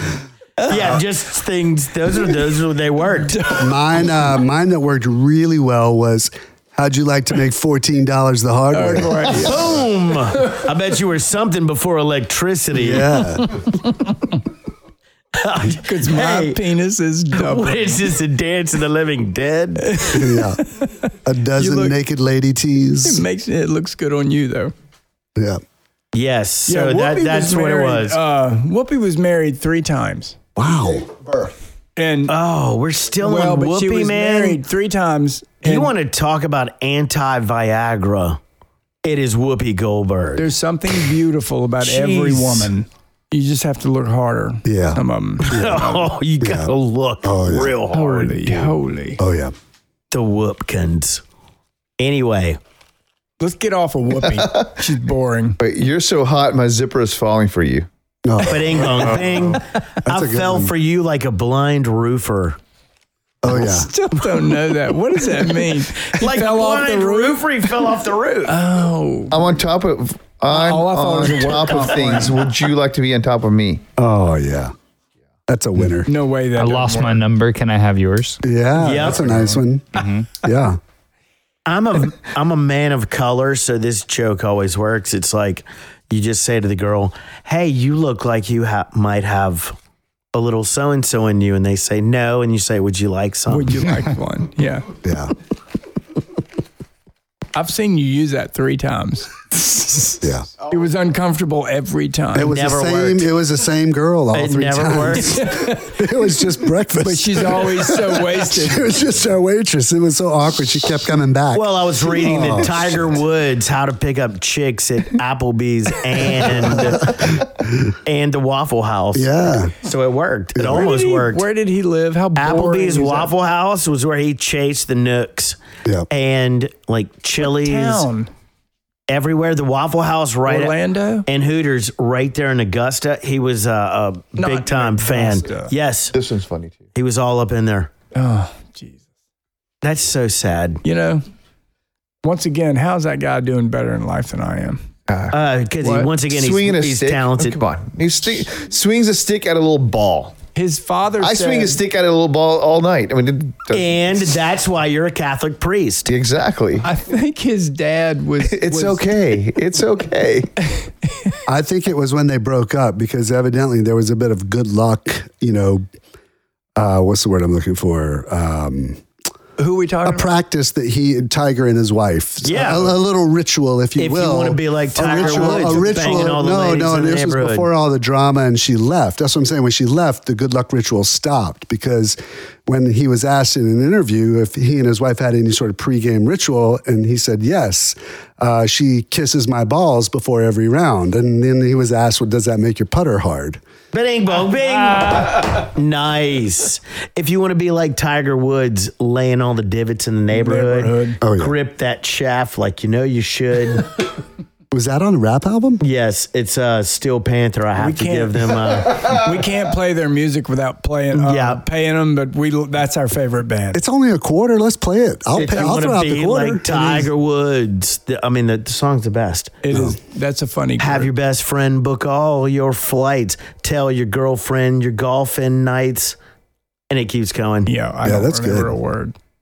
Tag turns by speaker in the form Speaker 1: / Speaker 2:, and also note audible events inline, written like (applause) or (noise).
Speaker 1: yeah, just things. Those are those are they worked.
Speaker 2: Mine, uh, mine that worked really well was how'd you like to make $14 the hard way?
Speaker 1: Boom! I bet you were something before electricity.
Speaker 2: (laughs)
Speaker 1: (laughs)
Speaker 2: Yeah.
Speaker 3: Because my
Speaker 1: Hey.
Speaker 3: penis is
Speaker 1: (laughs)
Speaker 3: double.
Speaker 1: What is this? A dance of the living dead?
Speaker 2: yeah. A dozen
Speaker 3: look-
Speaker 2: naked lady
Speaker 3: It
Speaker 2: tees.
Speaker 3: makes it looks good on you though.
Speaker 2: Yeah.
Speaker 1: Yes. So
Speaker 3: Whoopi
Speaker 1: that
Speaker 3: was
Speaker 1: that's what it
Speaker 3: married-
Speaker 1: was.
Speaker 3: Uh, Whoopi was married three times, Uh,
Speaker 2: Wow.
Speaker 3: and
Speaker 1: Oh, we're still
Speaker 3: well,
Speaker 1: on
Speaker 3: but she
Speaker 1: Whoopi,
Speaker 3: was
Speaker 1: man.
Speaker 3: married three times.
Speaker 1: You
Speaker 3: and
Speaker 1: want to talk about anti Viagra? It is Whoopi Goldberg.
Speaker 3: There's something beautiful about every
Speaker 1: Jeez.
Speaker 3: woman. You just have to look harder.
Speaker 2: Yeah.
Speaker 3: Some of
Speaker 1: (laughs)
Speaker 3: them.
Speaker 1: Oh, you gotta look
Speaker 3: Oh,
Speaker 2: yeah.
Speaker 1: real hard.
Speaker 3: Holy, holy.
Speaker 2: Oh, yeah.
Speaker 1: The Whoopkins. Anyway,
Speaker 3: Let's get off of
Speaker 1: (laughs)
Speaker 3: Whoopi. She's boring.
Speaker 4: But you're so hot, my zipper is falling for you.
Speaker 2: No.
Speaker 1: (laughs)
Speaker 3: (laughs)
Speaker 1: bing bong bing. I
Speaker 2: a good
Speaker 1: fell
Speaker 2: one.
Speaker 1: for you like a blind roofer.
Speaker 2: Oh yeah.
Speaker 3: Still don't know that. What does that mean? He
Speaker 1: like
Speaker 3: fell off the
Speaker 1: blind
Speaker 3: roof.
Speaker 1: roofer, he fell off the roof.
Speaker 3: Oh,
Speaker 4: I'm on top of. I'm
Speaker 3: Oh, I thought it was
Speaker 4: on
Speaker 3: a work
Speaker 4: top of
Speaker 3: comp
Speaker 4: things. Would you like to be on top of me?
Speaker 2: Oh yeah. That's a winner.
Speaker 3: no way that
Speaker 5: I lost my number. Can I have yours?
Speaker 2: Yeah,
Speaker 1: Yeah.
Speaker 2: that's a nice one. Yeah.
Speaker 1: I'm
Speaker 3: (laughs)
Speaker 1: a I'm a man of color, so this joke always works. It's like you just say to the girl, "Hey, you look like you ha- might have a little so and so in you," and they say no, and you say, "Would you like some?"
Speaker 3: Would you like one? Yeah,
Speaker 2: Yeah.
Speaker 3: I've seen you use that three times.
Speaker 2: Yeah.
Speaker 3: It was uncomfortable every time.
Speaker 2: It was
Speaker 1: never
Speaker 2: the same
Speaker 1: worked.
Speaker 2: it was the same girl all
Speaker 1: it
Speaker 2: three
Speaker 1: never works.
Speaker 2: times. (laughs) It
Speaker 1: (laughs)
Speaker 2: was just breakfast.
Speaker 3: but
Speaker 2: (laughs)
Speaker 3: she's always so
Speaker 2: She
Speaker 3: wasted.
Speaker 2: was just our waitress. It was so awkward. She kept coming back.
Speaker 1: Well, I was reading
Speaker 2: Oh,
Speaker 1: the Tiger Woods How to Pick Up Chicks
Speaker 3: (laughs)
Speaker 1: at Applebee's and and the Waffle House.
Speaker 2: yeah.
Speaker 1: So it worked. It almost
Speaker 3: Where did he-
Speaker 1: worked.
Speaker 3: Where did he uh, live? How boring
Speaker 1: Applebee's
Speaker 3: is that
Speaker 1: Waffle House was where he chased the nooks
Speaker 2: Yeah.
Speaker 1: and like Chili's
Speaker 3: town?
Speaker 1: everywhere. The Waffle House right
Speaker 3: Orlando.
Speaker 1: and Hooters right there in Augusta. He was uh, a
Speaker 3: Not
Speaker 1: big time
Speaker 3: in
Speaker 1: fan.
Speaker 3: Augusta.
Speaker 1: Yes,
Speaker 4: This one's funny too.
Speaker 1: he was all up in there.
Speaker 3: Oh, Jesus.
Speaker 1: That's so sad.
Speaker 3: You know, once again, how's that guy doing better in life than I am?
Speaker 1: Because Uh, he
Speaker 4: What?
Speaker 1: once again,
Speaker 4: Swinging a
Speaker 1: he's, he's
Speaker 4: stick?
Speaker 1: talented.
Speaker 4: Oh, come on, he sti- swings a stick at a little ball.
Speaker 3: His father.
Speaker 4: I
Speaker 3: said,
Speaker 4: swing a stick at a little ball all night. I mean, it doesn't-
Speaker 1: and that's why you're a Catholic priest.
Speaker 4: exactly.
Speaker 3: I think his dad
Speaker 2: (laughs)
Speaker 3: was.
Speaker 4: It's
Speaker 3: was-
Speaker 4: okay.
Speaker 1: (laughs)
Speaker 4: It's okay.
Speaker 2: I think it was when they broke up because evidently there was a bit of good luck, you know, uh, what's the word I'm looking for? Um,
Speaker 3: Who are we
Speaker 2: a
Speaker 3: talking about?
Speaker 2: practice that he, Tiger and his wife,
Speaker 1: Yeah.
Speaker 2: a, a little ritual, if you
Speaker 1: If you
Speaker 2: will.
Speaker 1: wanna be like
Speaker 2: A
Speaker 1: Tiger Woods and banging all the
Speaker 2: no,
Speaker 1: ladies
Speaker 2: no,
Speaker 1: in
Speaker 2: and
Speaker 1: the
Speaker 2: this was
Speaker 1: neighborhood.
Speaker 2: before all the drama, and she left. That's what I'm saying. When she left, the good luck ritual stopped because when he was asked in an interview if he and his wife had any sort of pregame ritual, and he said yes, uh, she kisses my balls before every round, and then he was asked, "Well, does that make your putter hard?"
Speaker 1: Bing, bong, bing.
Speaker 4: (laughs)
Speaker 1: nice. If you want to be like Tiger Woods, laying all the divots in the neighborhood,
Speaker 3: Neighborhood.
Speaker 2: Oh, yeah.
Speaker 1: grip that shaft like you know you
Speaker 4: (laughs)
Speaker 1: should.
Speaker 2: Was that on a rap album?
Speaker 1: yes, it's uh, Steel Panther. I have to
Speaker 3: can't-
Speaker 1: give them. Uh,
Speaker 2: (laughs)
Speaker 3: We can't play their music without playing. Uh,
Speaker 1: Yeah.
Speaker 3: paying them, but we—that's our favorite band.
Speaker 2: It's only a quarter. Let's play it. I'll,
Speaker 1: if
Speaker 2: pay,
Speaker 1: you
Speaker 2: I'll
Speaker 1: want
Speaker 2: throw
Speaker 1: to
Speaker 2: out the
Speaker 1: be
Speaker 2: quarter.
Speaker 1: like Tiger Woods, the, I mean the, the song's the best.
Speaker 3: It is. That's a funny.
Speaker 1: Have
Speaker 3: group.
Speaker 1: your best friend book all your flights. Tell your girlfriend your golfing nights, and it keeps going.
Speaker 3: Yeah, I
Speaker 2: Yeah,
Speaker 3: don't
Speaker 2: that's
Speaker 3: remember
Speaker 2: good.
Speaker 3: a word.